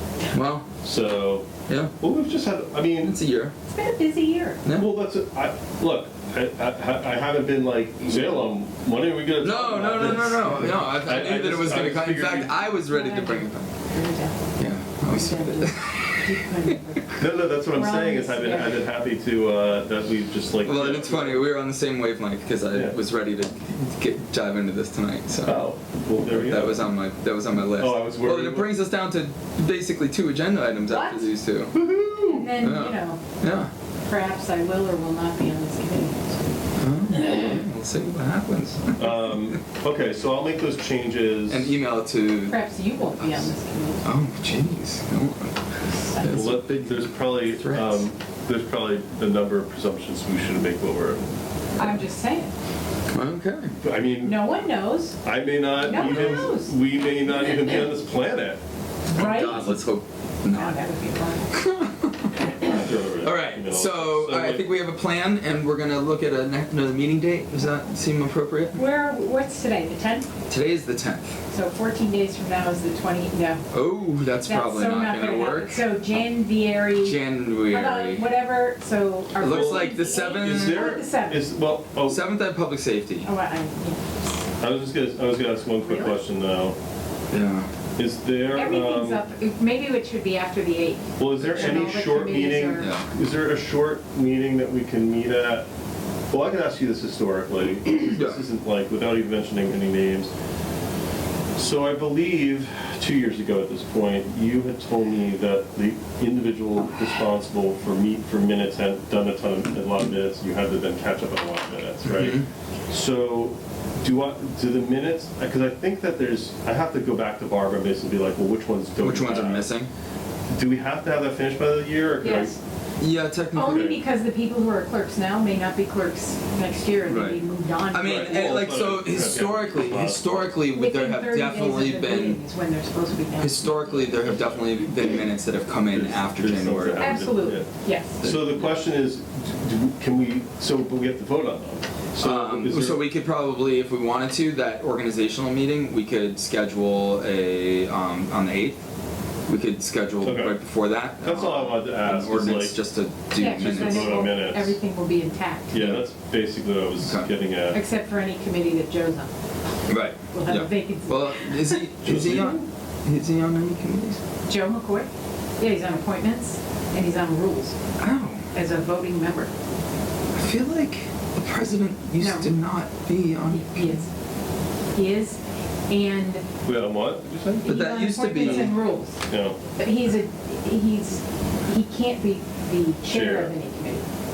Well, So yeah, well, we've just had. I mean, it's a year. It's been a busy year. Yeah. well, that's. A, I look. I, I, I haven't been like Salem. When are we gonna? talk No, about no, no, no, this?" no, no. I, I, I- knew I that it just- was I going to just come. In figured fact, you- I was ready to bring it back. Very definitely. Yeah, I was Very definitely. No, no, that's what I'm We're on saying. Is this, I've been, yeah. I've been happy to uh, that we've just like. Well, and it's funny. We were on the same wavelength because I Yeah. was ready to get dive into this tonight. So Oh, well, there we go. that was on my that was on my list. Oh, I was Well, and worried. it brings us down to basically two agenda items after What? these two. And then, you Yeah. know, Yeah. perhaps I will or will not be on this committee. Oh, we'll see what happens. Um, okay, so I'll make those changes. An email to. Perhaps you won't be on this committee. Oh, jeez. So- Yes. Let- There's probably, Threats. um, there's probably a number of presumptions we should make over. I'm just saying, Okay. I mean, no one knows, I may not No one knows. even, we may not even be on this planet. right? God, No, let's hope not. that would be fun. All right, so I think we have a plan, and we're gonna look at a ne- another meeting date. Does that seem appropriate? Where, what's today, the 10th? Today is the tenth. So 14 days from now is the 20, no. Oh, that's, That's probably so not, not gonna, gonna happen. work. So Jan Vieri, January. about whatever, so our It looks first like meeting the is seventh- Is Or there, the seventh. is, well, oh, Seventh at public safety. Oh, I, yeah. I was just gonna, I was gonna ask one quick Really? question though. Yeah. Is there, Everything's um, up, maybe it should be after the 8th. well, is there Should all any the short committees meeting? are- Yeah. Is there a short meeting that we can meet at? Well, I can ask you this historically. This Yeah. isn't like, without even mentioning any names. So I believe, two years ago at this point, you had told me that the individual responsible for meet, for minutes had done a ton, of- a lot of minutes, you had to then catch up on a lot of minutes, right? Mm-hmm. So, do I, do the minutes, because I think that there's, I have to go back to Barbara and basically be like, well, which ones don't Which we ones are have? missing? Do we have to have that finished by the year, or could I- Yes, Yeah, technically. only because the people who are clerks now may not be clerks next year and Right. they'll be moved on. I mean, Right, and well, like but- so okay. historically, Well, historically, would there Within have 30 days of definitely the meeting been is when they're supposed to be done. historically there have definitely been minutes that have come in There's- after there's January. something. Absolutely, Yeah. yes. So the question is, d- do- can we, so but we have to vote on them. Um, is there- so we could probably, if we wanted to, that organizational meeting, we could schedule a, um, on the eighth. We could schedule Okay. right before that. That's all I wanted to um, ask, is Ordinance like- just to do Yeah, just minutes. then it Vote on will- minutes. everything will be intact, Yeah, that's basically what I was Okay. getting at. except for any committee that Joe's on. Right. We'll have a yeah. vacancy. Well, is he, is he on, is he on any committees? Joe McCoy, yeah, he's on appointments and he's on rules Ow, as a voting member. I feel like the president used No. to not be on. He- He is, he is, and Wait, on what, did you say? But he's that on used to be- appointments and rules. No. But he's a, he's, he can't be the chair Chair. of any committee,